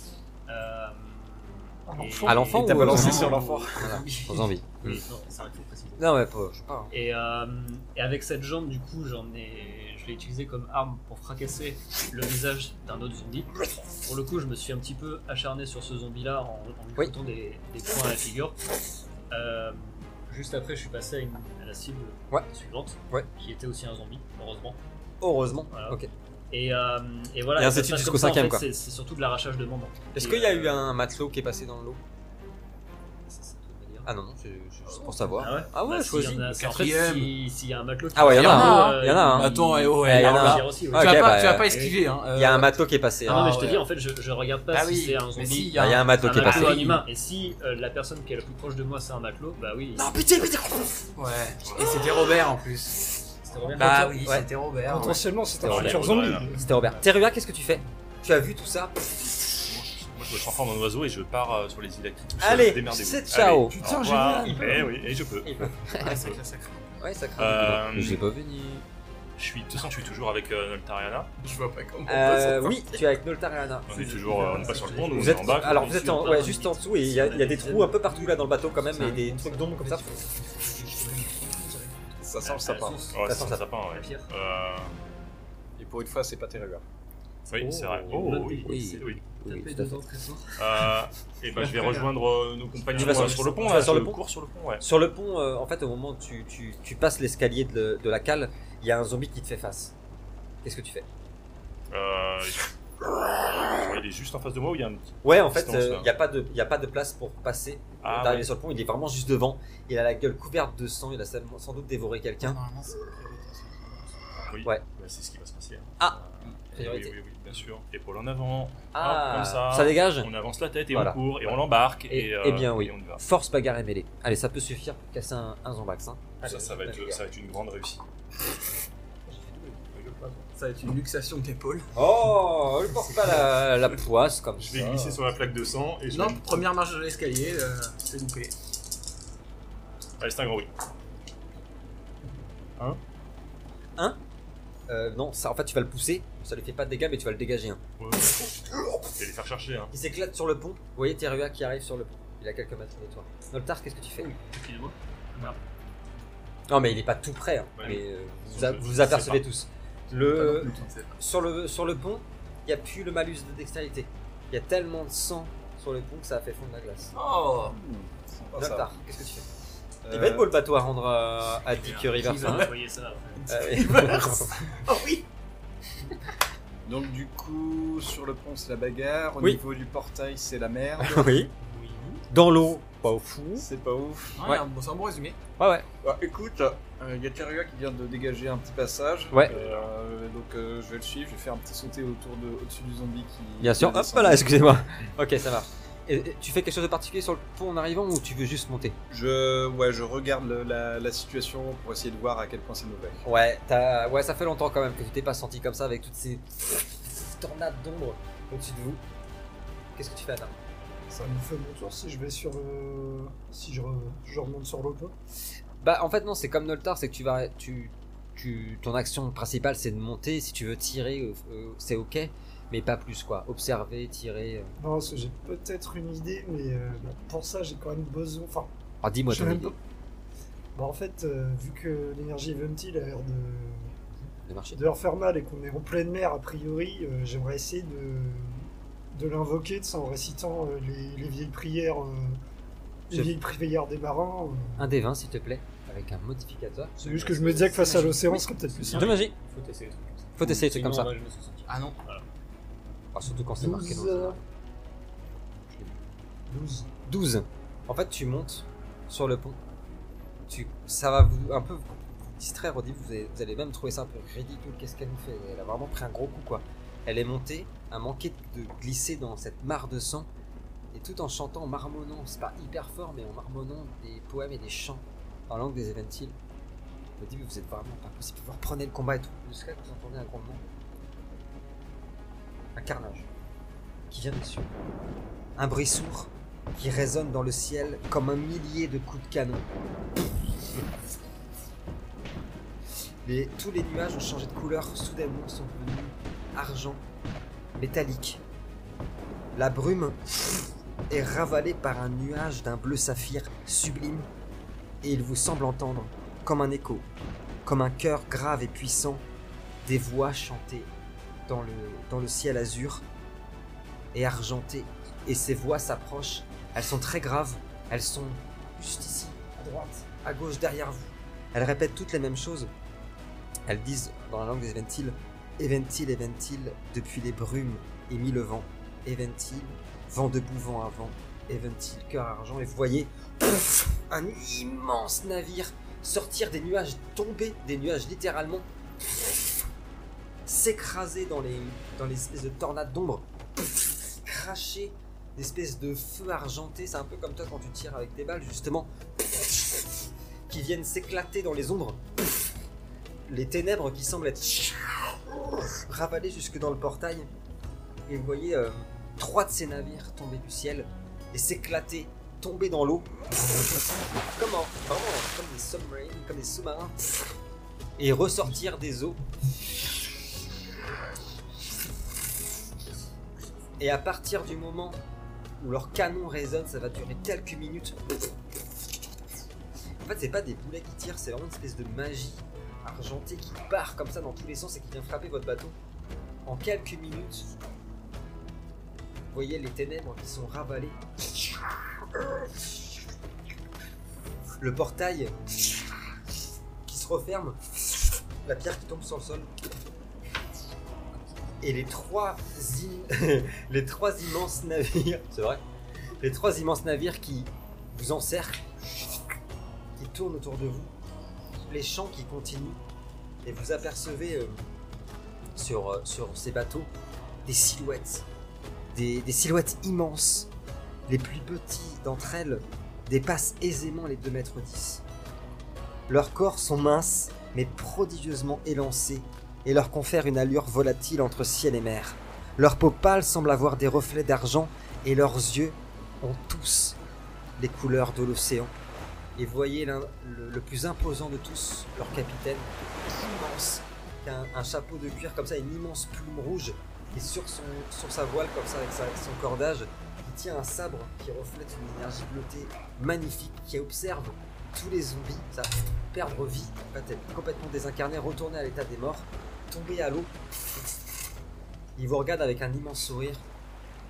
Euh, et- À l'enfant et ou t'as aux balancé zombies sur l'enfant Voilà, aux zombies. Mm. Oui, non, c'est vrai qu'il faut préciser. Non, mais faut- je sais pas. hein. Et, euh, et avec cette jambe, du coup, j'en ai, je l'ai utilisée comme arme pour fracasser le visage d'un autre zombie. Pour le coup, je me suis un petit peu acharné sur ce zombie-là en, en lui Oui. foutant des, des points à la figure. Euh, juste après, je suis passé à, une- à la cible Ouais. suivante, Ouais. qui était aussi un zombie, heureusement. Heureusement. Voilà. Ok. Et, euh, et voilà. Et ainsi ça de suite se passe jusqu'au comme ça, en cinquième, fait, quoi. C'est c'est surtout de l'arrachage de membres. Est-ce Et, qu'il y a euh, eu un matelot qui est passé dans l'eau ça, ça peut pas dire. Ah non, non, c'est c'est pour savoir. Ah ouais, Ah ouais, Bah, choisis. s'il y en a- Le en fait, quatrième. si- s'il y a un matelot qui Ah ouais, il y en a un, euh, il y en a un. Attends, eh oh, eh, Eh, il y en alors a là. un. aussi, ouais. Ah, tu, ok, vas pas, bah, tu vas euh, pas esquiver. Hein. Il y a un euh, matelot qui est passé. Ah non, mais je te ouais. dis, en fait, je, je regarde pas Ah si oui, c'est un mais zombie. si, il y Ah, Il y a un matelot qui est un matelot, passé. un humain. Et si euh, la personne qui est la plus proche de moi c'est un matelot, bah oui. Non, pitié, pitié Ouais, et c'était Robert en plus. C'était Robert. Bah oui, Ah, Ouais. c'était Robert. ouais. Potentiellement, c'est C'est un vrai. futur zombie. C'était Robert. Terua, qu'est-ce que tu fais Tu as vu tout ça Moi, je me transforme en oiseau et je pars euh, sur les îles actives. Allez, démerdez-vous. c'est ciao. Allez, au Putain, revoir. génial. Eh oui, et je peux. Ah, Ouais, c'est clair, c'est clair. Ouais, ça craint. Euh, J'ai pas venu. Je suis, de toute façon, je suis toujours avec euh, Noltariana. Je vois pas comment. Euh, oui, tu es avec Noltar et Anna. On est toujours, euh, on est pas sur le pont, nous, Vous on est êtes, en bas. quoi. alors vous êtes en, ouais, juste en dessous et il y, a- il y a des C'est trous un peu partout là dans le bateau quand même et des trucs d'ombre comme ça. Ça Ah, sent le sapin. Ouais, ça ça sent sent ça. le sapin, ouais. Pierre. Euh, Et pour une fois, c'est pas terrible. oui, c'est vrai. Oh, Oh, oui. oui. c'est- oui. Oui, Tapez tout à deux fait. ans très fort. Euh, et ben, je vais rejoindre euh, nos compagnons Tu vas sur- euh, sur le pont. tu là, vas sur je le pont cours sur le pont, ouais. Sur le pont, euh, en fait, au moment où tu, tu- tu passes l'escalier de, de la cale, il y a un zombie qui te fait face. Qu'est-ce que tu fais Euh, je- il est juste en face de moi ou il y a un petit. Ouais, en fait, Distance, euh, hein. il n'y a, pas de- il y a pas de place pour passer, Ah, d'arriver ouais. sur le pont. Il est vraiment juste devant. Il a la gueule couverte de sang. Il a certainement- sans doute dévoré quelqu'un. Normalement, c'est- Oui. Ouais. Bah, c'est ce qui va se passer. hein. Ah, Euh, priorité. Oui, oui, oui, bien sûr. Épaule en avant. Ah, comme ça. dégage On avance la tête et Voilà. on court et on l'embarque. Et- Et, euh, eh bien, oui. et on y va. Force bagarre et mêlée. Allez, ça peut suffire pour casser un, un Zombax. Hein. Ça, ça va, être, ça va être une grande réussite. ça va être une luxation d'épaule. Oh, elle porte pas la, la poisse comme Je vais glisser sur la plaque de sang et je vais. Non, première marche de l'escalier, euh, c'est loupé. Allez, c'est un gros oui. Euh, non, ça, en fait, tu vas le pousser. Ça lui fait pas de dégâts, mais tu vas le dégager. hein. Ouais, ouais. Je vais les faire chercher. Hein. Il s'éclate sur le pont. Vous voyez Terua qui arrive sur le pont. Il a quelques mètres de toi. Noltar, qu'est-ce que tu fais Excusez-moi. Non, mais il n'est pas tout près. hein. Ouais. mais euh, vous, Je- a- je vous sais apercevez pas. tous. Pas non Le, plus, tu ne sais pas. sur, le, sur le pont, il n'y a plus le malus de dextérité. Il y a tellement de sang sur le pont que ça a fait fondre la glace. Oh Hmm. Noltar, qu'est-ce que tu fais Il va être beau le bateau à rendre euh, à, à Dick hein. Euh, River. Ah, Vous voyez ça. Oh oui Euh, Donc du coup, sur le pont, c'est la bagarre. Au Oui. niveau du portail, c'est la merde. oui. Oui. Dans l'eau, pas au fou. c'est pas ouf. Ah, merde, bon, c'est un bon résumé. Ouais, ouais. Bah, écoute, il y a Terua qui vient de dégager un petit passage. Ouais. Euh, donc euh, je vais le suivre. Je vais faire un petit sauté autour de, au-dessus du zombie qui. Bien sûr. qui Hop descend. là, excusez-moi. ok, ça marche. Et- et tu fais quelque chose de particulier sur le pont en arrivant ou tu veux juste monter Je, ouais, je regarde le- la, la situation pour essayer de voir à quel point c'est mauvais. Ouais, t'as- ouais, ça fait longtemps quand même que tu t'es pas senti comme ça avec toutes ces tornades d'ombre au-dessus de vous. Qu'est-ce que tu fais, Adam Ça me fait mon tour si je vais sur le. Si je, re- je remonte sur le pont. Bah, en fait, non, c'est comme Noltar, c'est que tu vas. Tu, tu, ton action principale, c'est de monter. Si tu veux tirer, euh, euh, c'est ok, mais pas plus quoi. Observer, tirer. euh. Non, parce que j'ai peut-être une idée, mais euh, bah, pour ça, j'ai quand même besoin. Enfin, Alors, dis-moi je sais ton même idée pas. Bah, en fait, euh, vu que l'énergie Eventil a l'air de. de marcher. de leur faire mal et qu'on est en pleine mer a priori, euh, j'aimerais essayer de, de l'invoquer tu sais, en récitant euh, les, les vieilles prières, euh, les C'est- vieilles prières des marins. euh. Un des 20, s'il te plaît, avec un modificateur. C'est juste que je me disais que face à l'océan, ce serait peut-être plus Oui. simple. De magie Faut tester des trucs comme ça. Faut tester des trucs comme Sinon, ça. ouais, je me suis senti. Ah non, Enfin, surtout quand c'est marqué dans 12, le euh, scénario. 12. En fait, tu montes sur le pont. Tu, ça va vous un peu vous distraire au début. Vous allez, vous allez même trouver ça un peu ridicule. Qu'est-ce qu'elle nous fait Elle a vraiment pris un gros coup, quoi. Elle est montée, a manqué de glisser dans cette mare de sang, et tout en chantant, en marmonnant, c'est pas hyper fort, mais en marmonnant des poèmes et des chants en langue des Eventils. Au début, vous êtes vraiment pas possible. Vous reprenez le combat et tout. Jusqu'à ce que vous entendez un grondement. Un carnage qui vient des cieux. Un bruit sourd qui résonne dans le ciel comme un millier de coups de canon. Les- tous les nuages ont changé de couleur, soudainement sont devenus argent, métallique. La brume est ravalée par un nuage d'un bleu saphir sublime, et il vous semble entendre, comme un écho, comme un cœur grave et puissant, des voix chantées dans le, dans le ciel azur et argenté. Et ces voix s'approchent. Elles sont très graves. Elles sont juste ici, à droite, à gauche, derrière vous. Elles répètent toutes les mêmes choses. Elles disent dans la langue des Eventil Eventil, Eventil, depuis les brumes et mis le vent. Eventil, vent debout, vent avant. Eventil, cœur argent. Et vous voyez pouf, un immense navire sortir des nuages, tomber des nuages littéralement, pouf, s'écraser dans les, dans les espèces de tornades d'ombre cracher d'espèces de feu argenté, c'est un peu comme toi quand tu tires avec des balles justement, qui viennent s'éclater dans les ombres, les ténèbres qui semblent être ravalées jusque dans le portail, et vous voyez euh, trois de ces navires tomber du ciel et s'éclater, tomber dans l'eau, comme, en- vraiment, comme des submarines, comme des sous-marins, et ressortir des eaux Et à partir du moment où leur canon résonne, ça va durer quelques minutes. En fait, c'est pas des boulets qui tirent, c'est vraiment une espèce de magie argentée qui part comme ça dans tous les sens et qui vient frapper votre bateau. En quelques minutes, vous voyez les ténèbres qui sont ravalées. Le portail qui se referme, la pierre qui tombe sur le sol. Et les trois im- les trois immenses navires, c'est vrai, les trois immenses navires qui vous encerclent, qui tournent autour de vous, les chants qui continuent, et vous apercevez euh, sur, euh, sur ces bateaux des silhouettes, des, des silhouettes immenses, les plus petits d'entre elles dépassent aisément les 2 mètres 10. Leurs corps sont minces, mais prodigieusement élancés, et leur confèrent une allure volatile entre ciel et mer. Leurs peaux pâles semblent avoir des reflets d'argent et leurs yeux ont tous les couleurs de l'océan. Et voyez l'un- le, le plus imposant de tous, leur capitaine, immense, qui a un, un chapeau de cuir comme ça, une immense plume rouge, et sur, son, sur sa voile comme ça, avec sa- son cordage, il tient un sabre qui reflète une énergie bleutée magnifique, qui observe tous les zombies, ça, perdre vie, en fait, être complètement désincarné, retourner à l'état des morts, tomber à l'eau, il vous regarde avec un immense sourire,